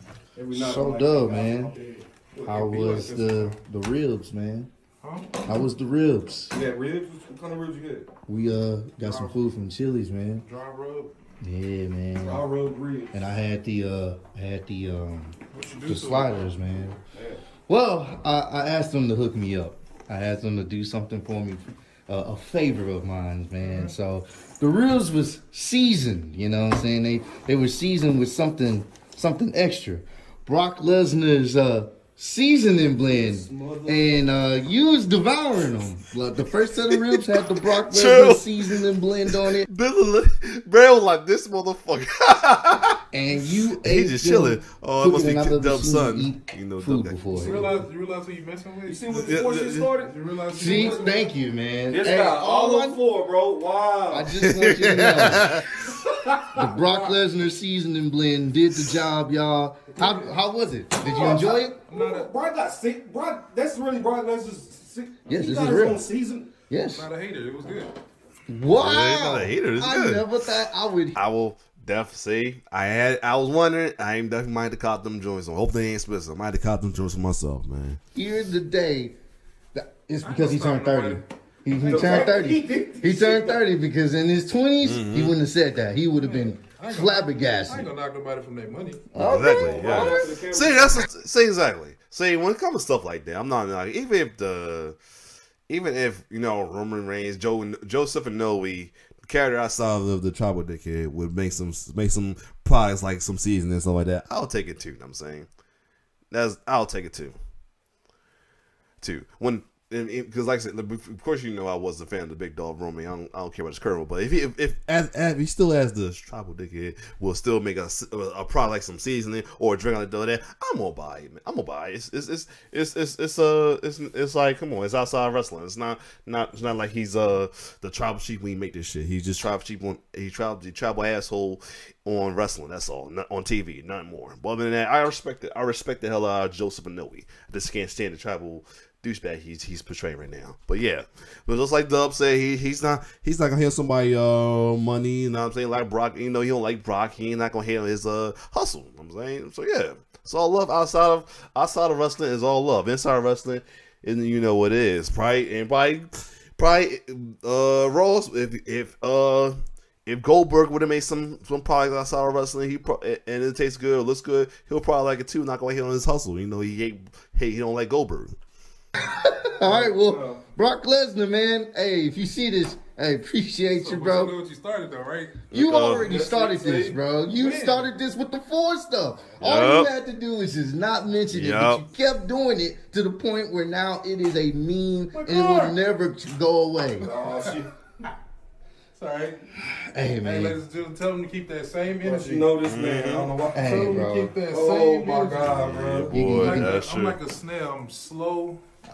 So dub, man. How was the the ribs, man? Huh? How was the ribs? Yeah, ribs? What kind of ribs you get? We uh got some food from Chili's, man. Dry rub. Yeah, man. Raw rub ribs. And I had the uh had the um What you do the to it? sliders, man. Well, I, I asked them to hook me up. I asked them to do something for me, uh, a favor of mine, man. So the ribs was seasoned. You know what I'm saying? They they were seasoned with something something extra. Brock Lesnar's uh, seasoning blend, and uh, you was devouring them. Like, the first set of ribs had the Brock Lesnar seasoning blend on it. Billy, Bray was like this motherfucker. and you He ate just them chilling. Oh, it must be cooking, and I've Dub's son. You know, food Dub got- before. You realize, you realize who you messing with? You see what Yeah, before yeah, shit yeah. started? You realize who See, you thank you, man. This Hey, guy all all on I, four, bro. Wow. I just want you to know the Brock Lesnar seasoning blend did the job, y'all. How how was it? Did you enjoy it? I'm not a, Brock got sick. Brock, that's really Brock Lesnar's sick. Yes, he this got is his real. own season. Yes. not a hater. It was good. Wow. Yeah, he's not a hater. It's I never thought I would. I will definitely say I had. I was wondering. I ain't definitely might have caught them joints. I hope they ain't special. I might have caught them joints for myself, man. Here's the day. It's because he turned 30. He, he turned 30. he did He this turned 30 because in his 20s, Mm-hmm. he wouldn't have said that. He would have been I ain't gonna- I ain't flabbergasted. gonna knock nobody from their money. Exactly. Yeah. Alright. See, that's say exactly. See, when it comes to stuff like that, I'm not like even if the even if you know Roman Reigns, Joe Joseph Anoa'i, the I saw of the tribal dickhead would make some make some products like some seasoning and stuff like that. I'll take it too. You know I'm saying that's I'll take it too. Too when. Because, like I said, of course, you know I was a fan of the big dog Roman. I don't, I don't care about his curl, but if he, if, if as, as he still has the tribal dickhead, will still make a, a product like some seasoning or a drink like that, I'm gonna buy it. Man. I'm gonna buy it. It's it's it's it's it's, it's uh it's, it's like come on, it's outside wrestling. It's not not it's not like he's uh the tribal chief he make this shit. He's just tribal chief on he tribal the tribal asshole on wrestling. That's all. Not on TV, nothing more. But other than that, I respect it. I respect the hell out of Joseph Anoa'i. I just can't stand the tribal douchebag he's he's portraying right now. But yeah, but just like Dub said, he he's not he's not gonna have somebody uh money. You know what I'm saying? Like Brock, you know he don't like Brock. He ain't not gonna handle his uh hustle. You know I'm saying so yeah, it's all love outside of outside of wrestling is all love. Inside wrestling, and you know what it is. Probably and probably probably uh Ross if if uh. If Goldberg would have made some some products outside of wrestling, he pro- and it tastes good looks good, he'll probably like it too. Not gonna hit on his hustle. You know, he hate, hate he don't like Goldberg. All right, well, Brock Lesnar, man. Hey, if you see this, I appreciate So, you, but bro. You know what you started though, right? You Uh, already started this, see? bro. You When? started this with the four stuff. All you had to do is just not mention it, but you kept doing it to the point where now it is a meme My and it will never go away. Oh shit. It's all right. Hey, Hey, ladies and gentlemen, tell them to keep that same energy. You know this man. Mm-hmm. I don't know why. Hey, Tell them bro. to keep that Oh same my energy. god, bro. You Boy, can- I'm, like that's a, I'm true. like a snail. I'm slow.